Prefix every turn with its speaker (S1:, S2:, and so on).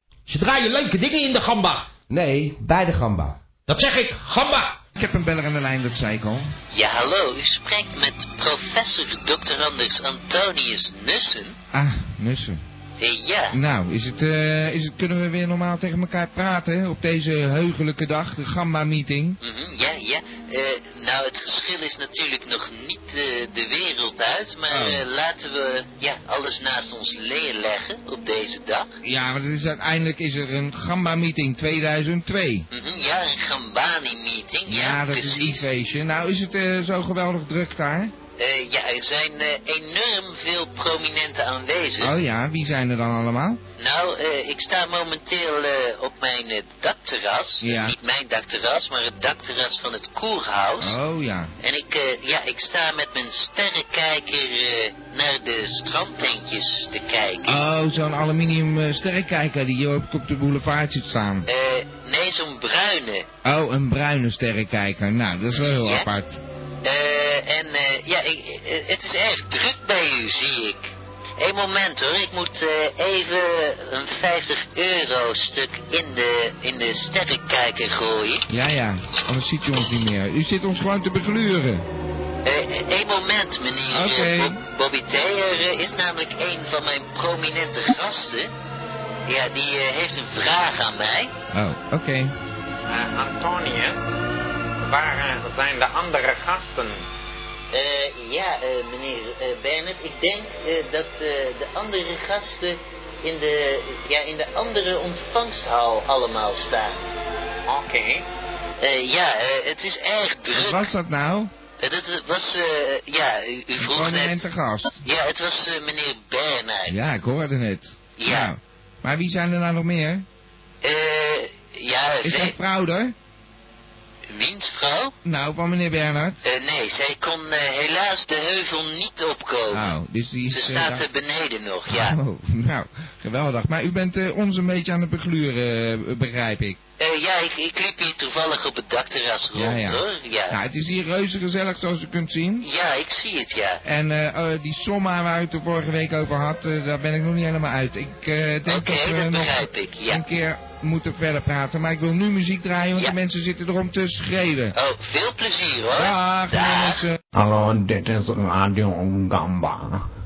S1: Ze draaien leuke dingen in de gamba.
S2: Nee, bij de gamba.
S1: Dat zeg ik, gamba.
S3: Ik heb een beller aan de lijn, dat zei ik al.
S4: Ja, hallo, u spreekt met professor Dr. Anders Antonius Nussen.
S3: Ah, nussen.
S4: Eh, ja,
S3: Nou, is het, eh, is het, kunnen we weer normaal tegen elkaar praten op deze heugelijke dag, de Gamma-meeting?
S4: mhm, ja, ja. Eh, nou, het geschil is natuurlijk nog niet eh, de wereld uit, maar
S3: Oh.
S4: eh, laten we ja, alles naast ons leerleggen op deze dag.
S3: Ja, maar het is, uiteindelijk is er een Gamma-meeting 2002.
S4: Mhm, ja, een Gambani-meeting, ja,
S3: dat is een
S4: precies.
S3: feestje. Nou, is het eh, zo geweldig druk daar?
S4: Eh, ja, er zijn eh, enorm veel prominenten aanwezig.
S3: Oh ja, wie zijn er dan allemaal?
S4: Nou, eh, ik sta momenteel eh, op mijn eh, dakterras.
S3: Ja.
S4: Niet mijn dakterras, maar het dakterras van het koerhuis.
S3: Oh ja.
S4: En ik, eh, ja, ik sta met mijn sterrenkijker eh, naar de strandtentjes te kijken.
S3: Oh, zo'n aluminium eh, sterrenkijker die hier op, op de boulevard zit staan.
S4: Eh, nee, zo'n bruine.
S3: Oh, een bruine sterrenkijker. Nou, dat is wel heel
S4: Ja.
S3: apart.
S4: Eh, en eh, ja, ik, eh, het is erg druk bij u, zie ik. Eén moment hoor, ik moet eh, even een 50 euro stuk in de, in de sterrenkijker gooien.
S3: Ja, ja, anders ziet u ons niet meer. U zit ons gewoon te begluren.
S4: Eén Eh, moment, meneer eh,
S3: Oké.
S4: Bob- Bobby T. Er eh, is namelijk een van mijn prominente gasten. Ja, die eh, heeft een vraag aan mij.
S3: Oh, oké.
S5: Eh, Antonius, waar eh, zijn de andere gasten?
S4: Eh, ja, eh, meneer eh Bernard, ik denk eh, dat eh, de andere gasten in de, ja, in de andere ontvangsthal allemaal staan.
S5: Oké.
S4: Eh, ja, eh, het is erg druk.
S3: Wat was dat nou?
S4: Eh, dat was, eh, ja, u, u vroeg net...
S3: Prominente gast.
S4: Ja, het was eh, meneer Bernard.
S3: Ja, ik hoorde het.
S4: Ja.
S3: Nou, maar wie zijn er nou nog meer?
S4: Eh, ja,
S3: Is dat
S4: we-
S3: Prouder?
S4: wiens vrouw?
S3: Nou, van meneer Bernhard.
S4: Eh, nee, zij kon eh, helaas de heuvel niet opkomen.
S3: Oh, dus die is...
S4: Ze
S3: eh,
S4: staat
S3: daar-
S4: er beneden nog, ja.
S3: Oh, nou, geweldig. Maar u bent eh, ons een beetje aan het begluren, eh, begrijp ik.
S4: Eh, ja, ik, ik liep hier toevallig op het dakterras rond,
S3: Ja, ja.
S4: hoor. Ja.
S3: Nou, het is hier reuze gezellig, zoals u kunt zien.
S4: ja, ik zie het, ja.
S3: En eh, eh, die somma waar u het er vorige week over had, eh, daar ben ik nog niet helemaal uit. Ik eh,
S4: Oké,
S3: denk dat we
S4: dat
S3: nog
S4: begrijp ik, ja.
S3: een keer moeten verder praten. Maar ik wil nu muziek draaien, want
S4: Ja.
S3: de mensen zitten erom te schreeuwen.
S4: Oh, veel plezier, hoor. Oh,
S3: Dag, meneer
S4: Dag.
S3: mensen.
S6: Hallo, dit is Radio Gamba.